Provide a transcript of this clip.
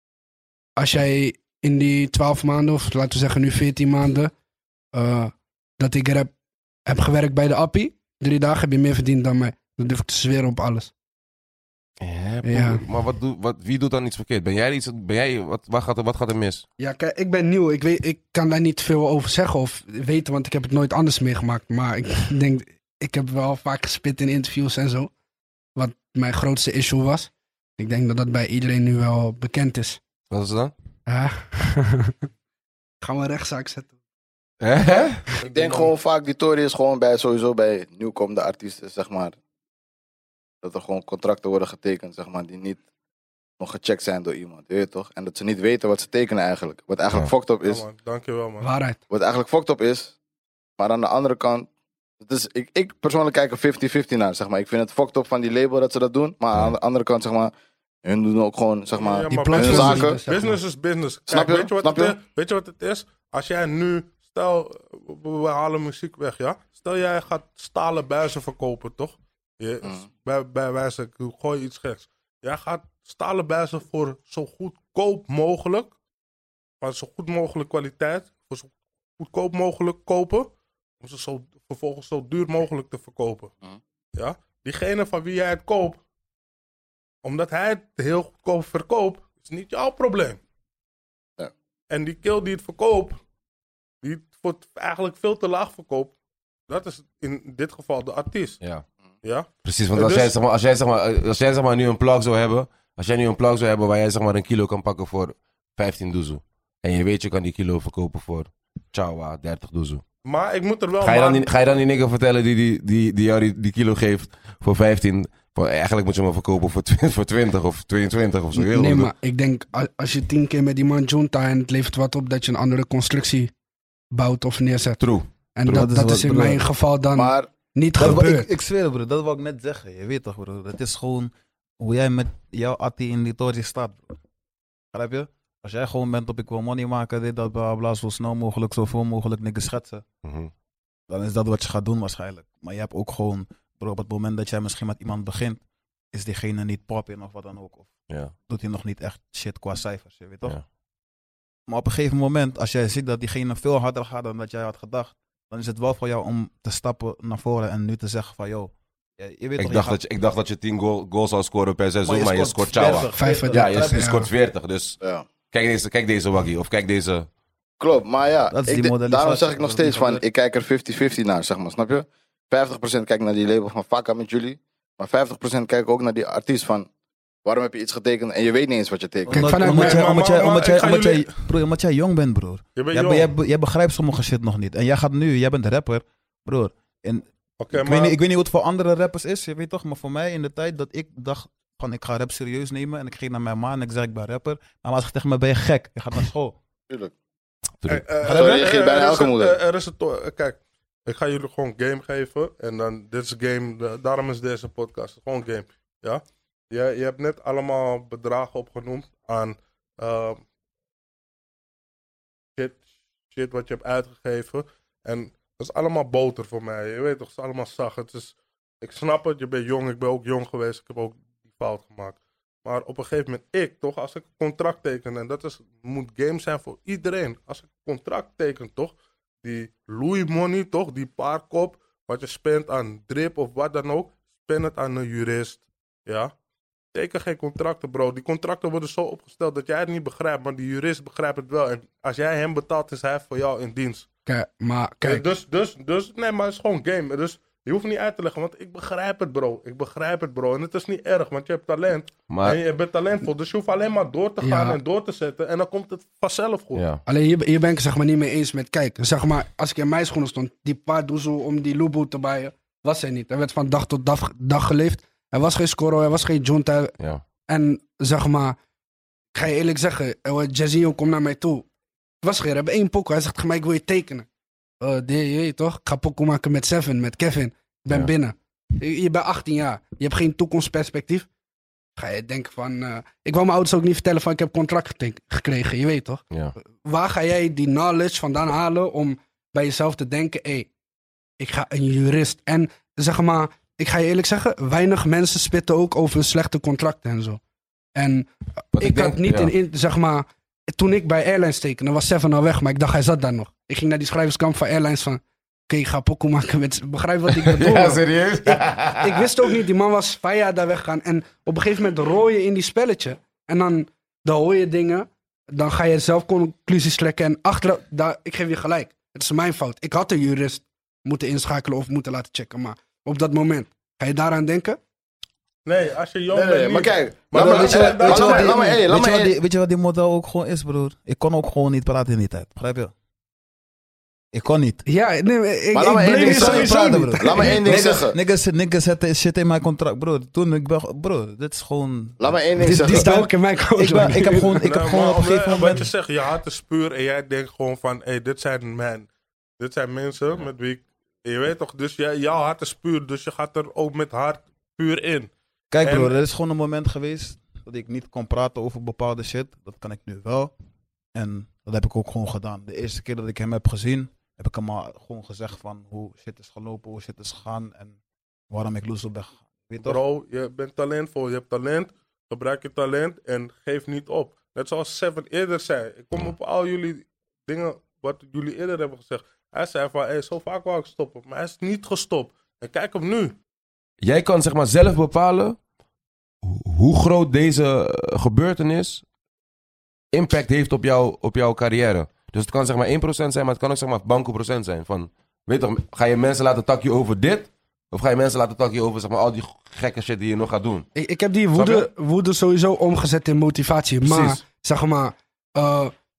als jij in die 12 maanden, of laten we zeggen nu 14 maanden, eh, dat ik rap heb gewerkt bij de Appie, drie dagen heb je meer verdiend dan mij. Dat durf ik te zweren op alles. Ja, Ja. broer. Maar wat doe, wat, wie doet dan iets verkeerd? Ben jij iets, ben jij, wat, wat, gaat er, wat gaat er mis? Ja, kijk, ik ben nieuw. Ik, weet, ik kan daar niet veel over zeggen of weten, want ik heb het nooit anders meegemaakt. Maar ik denk, ik heb wel vaak gespit in interviews en zo. Wat mijn grootste issue was. Ik denk dat dat bij iedereen nu wel bekend is. Wat is het dan? Ja. Gaan we een rechtszaak zetten. Hè? Ik denk gewoon vaak, die tory is gewoon bij, sowieso bij nieuwkomende artiesten, zeg maar. Dat er gewoon contracten worden getekend, zeg maar, die niet nog gecheckt zijn door iemand, je weet toch? En dat ze niet weten wat ze tekenen eigenlijk. Wat eigenlijk Ja. fucked up is. Ja, man, dankjewel, man. Waarheid. wat eigenlijk fucked up is. Maar aan de andere kant. Het is, ik, ik persoonlijk kijk er 50-50 naar, zeg maar. Ik vind het fucked up van die label dat ze dat doen. Maar aan de andere kant, zeg maar. Hun doen ook gewoon, zeg maar. Ja, Die maar platform business- zaken- zeg maar. Business is business. Kijk, Snap je? Weet je, wat Snap het je? Is, weet je wat het is? Als jij nu, stel, we, we halen muziek weg, ja? Stel jij gaat stalen buizen verkopen, toch? Je, Mm. bij, bij wijze, ik gooi iets geks. Jij gaat stalen buizen voor zo goedkoop mogelijk, van zo goed mogelijk kwaliteit, voor zo goedkoop mogelijk kopen, om ze zo, vervolgens zo duur mogelijk te verkopen. Mm. Ja? Diegene van wie jij het koopt, omdat hij het heel goedkoop verkoopt, is niet jouw probleem. Ja. En die kill die het verkoopt, die het voor het eigenlijk veel te laag verkoopt, dat is in dit geval de artiest. Ja. Ja? Precies, want als, Dus- jij, zeg maar, als, jij, zeg maar, eh, als jij zeg maar, nu een plug zou hebben, als jij nu een plug zou hebben waar jij zeg maar, een kilo kan pakken voor 15 doezel. En je weet je kan die kilo verkopen voor chawa 30 doezel. Maar ik moet er wel. Ga je dan maar- die, ga je dan die nigger vertellen die, die, die, die jou die, die kilo geeft voor 15? Voor, eigenlijk moet je hem wel verkopen voor, 20 voor 20 of 22 of zo. Heel Nee, goed. maar ik denk, a- als je tien keer met die man junta en het levert wat op, dat je een andere constructie bouwt of neerzet. True. En True. dat, Dat is dat wat is in bedoel- mijn geval dan Maar niet Dat wou- ik, gebeurd. ik zweer, het, broer, dat wil ik net zeggen. Je weet toch, broer. Het is gewoon hoe jij met jouw Atti in die toren staat, broer. Begrijp je? Als jij gewoon bent op ik wil money maken, dit, dat, bla, bla, zo snel mogelijk, zoveel mogelijk niks schetsen. Mhm. dan is dat wat je gaat doen waarschijnlijk. Maar je hebt ook gewoon, bro, op het moment dat jij misschien met iemand begint, is diegene niet pop in of wat dan ook. Of Ja. doet hij nog niet echt shit qua cijfers, je weet toch? Ja. Maar op een gegeven moment, als jij ziet dat diegene veel harder gaat dan dat jij had gedacht, dan is het wel voor jou om te stappen naar voren en nu te zeggen van, joh, je, je weet toch, Ik, je dacht gaat- dat je, ik dacht dat je 10 goal, goals zou scoren per seizoen, maar je scoort chawa. 40, Vijf- 40. Ja, je, je Ja. scoort 40. Dus ja, kijk deze, kijk deze waggie of kijk deze. klopt. Maar ja, Dat is ik die de- modalisatie, daarom zeg ik dat nog is steeds niet van, gebeurd. ik kijk er 50-50 naar, zeg maar, snap je? 50% kijk naar die label van Faka met jullie. Maar 50% kijk ook naar die artiest van, waarom heb je iets getekend en je weet niet eens wat je tekent. Kijk, Omdat- vanuit omdat mij- jij- maar- omdat maar- jij- maar omdat ik jij- ga omdat jullie- jij- broer, Omdat jij jong bent, broer. Je bent Jij, jong. be- jij, be- jij begrijpt sommige shit nog niet. En jij gaat nu, jij bent rapper, broer. En Oké, Eh, ik, maar weet niet, ik weet niet hoe het voor andere rappers is, je weet toch? Maar voor mij in de tijd dat ik dacht van ik ga rap serieus nemen en ik ging naar mijn ma en ik zei ik ben rapper. Mijn ma zegt tegen me ben je gek, je gaat naar school. Tuurlijk. Eh, eh, Zo eh, reageert eh, bijna er is elke een- moeder. eh, Er is een to- eh, Kijk, ik ga jullie gewoon game geven. En dan, dit is game, de- daarom is deze podcast. Gewoon game. Ja? Je, je hebt net allemaal bedragen opgenoemd aan eh, shit, shit wat je hebt uitgegeven. En dat is allemaal boter voor mij. Je weet toch, het is allemaal zacht. Het is, ik snap het, je bent jong. Ik ben ook jong geweest. Ik heb ook die fout gemaakt. Maar op een gegeven moment, ik toch, als ik een contract teken, en dat is, moet game zijn voor iedereen. Als ik een contract teken, toch, die loei money, toch, die paarkop, wat je spendt aan drip of wat dan ook, spend het aan een jurist. Ja? Teken geen contracten, bro. Die contracten worden zo opgesteld dat jij het niet begrijpt, maar die jurist begrijpt het wel. En als jij hem betaalt, is hij voor jou in dienst. Kijk, maar Kijk. kijk, Dus, dus, dus, nee, maar het is gewoon game. Dus je hoeft niet uit te leggen, want ik begrijp het, bro. Ik begrijp het, bro. En het is niet erg, want je hebt talent. Maar, En je bent talentvol, dus je hoeft alleen maar door te Ja. gaan en door te zetten. En dan komt het vanzelf goed. ja. Alleen hier, hier ben ik het zeg maar niet mee eens met kijk. Zeg maar, als ik in mijn schoenen stond, die paar doezel om die Lubu te bijen, was hij niet. Er werd van dag tot dag, dag geleefd. Er was geen Scorro, er was geen Junta. Ja. En zeg maar, ik ga je eerlijk zeggen, eh, Jazinho komt naar mij toe. Het was geen, we hebben één pokoe. Hij zegt tegen mij, ik wil je tekenen. Eh die, je weet toch? Ik ga pokoe maken met Seven, met Kevin. Ik ben Ja. binnen. Je, je bent 18 jaar. Je hebt geen toekomstperspectief. Ga je denken van... eh, ik wou mijn ouders ook niet vertellen van ik heb contract gete- gekregen. Je weet toch? Ja. waar ga jij die knowledge vandaan halen om bij jezelf te denken, hé, ik ga een jurist. En zeg maar, ik ga je eerlijk zeggen, weinig mensen spitten ook over slechte contracten en zo. En Wat ik, denk- had niet ja. in, in- zeg maar, toen ik bij Airlines tekende, was Seven al weg, maar ik dacht hij zat daar nog. Ik ging naar die schrijverskamp van Airlines van, ik ga pokoe maken met... Begrijp wat ik bedoel? Ja, man. serieus? ik wist ook niet, die man was vijf jaar daar weggegaan. En op een gegeven moment rooi je in die spelletje. En dan, dan hoor je dingen. Dan ga je zelf conclusies trekken. En achteraf, daar, ik geef je gelijk. Het is mijn fout. Ik had een jurist moeten inschakelen of moeten laten checken. Maar op dat moment, ga je daaraan denken? Nee, als je jong Nee, nee, bent. maar niet. kijk. Maar- dan- maar weet je- eh, weet je laat wat me- die- laat me- hey, laat weet, je me- wat die, weet je wat die model ook gewoon is, broer? Ik kon ook gewoon niet praten in die tijd. Begrijp je? Ik kon niet. Ja, nee, ik, Maar laat ik blame me één ding je zeggen. sowieso Praten, niet. broer. Laat me één ding Niggas- zeggen. Niggas niggas zetten shit in mijn contract, broer. Toen ik ben... Broer, dit is gewoon... Laat me één Dit- ding dit is Die zeggen. staat ook in mijn coach. Ik, ben, ik heb gewoon, ik heb Nee, Nou, gewoon maar op een omdat- gegeven Wat je moment... zegt, je hart is puur en jij denkt gewoon van, hé, dit zijn men. Dit zijn mensen met wie ik... Je weet toch, dus jij, jouw hart is puur, dus je gaat er ook met hart puur in. Kijk En- broer, er is gewoon een moment geweest dat ik niet kon praten over bepaalde shit. Dat kan ik nu wel. En dat heb ik ook gewoon gedaan. De eerste keer dat ik hem heb gezien, heb ik hem al gewoon gezegd van hoe shit is gelopen, hoe shit is gegaan en waarom ik loes op ben gegaan. Weet je toch? Bro, je bent talentvol, je hebt talent, gebruik je talent en geef niet op. Net zoals Seven eerder zei, ik kom op al jullie dingen wat jullie eerder hebben gezegd. Hij zei van, hé, zo vaak wou ik stoppen, maar hij is niet gestopt. En kijk hem nu. Jij kan zeg maar zelf bepalen ho- hoe groot deze eh, gebeurtenis impact heeft op, jou, op jouw carrière. Dus het kan zeg maar 1% zijn, maar het kan ook zeg maar banko procent zijn. Van, weet toch, ga je mensen laten takje over dit? Of ga je mensen laten takje over zeg maar, al die gekke shit die je nog gaat doen? Ik, ik heb die Snap je? woede, woede sowieso omgezet in motivatie. Precies. Maar zeg maar, eh,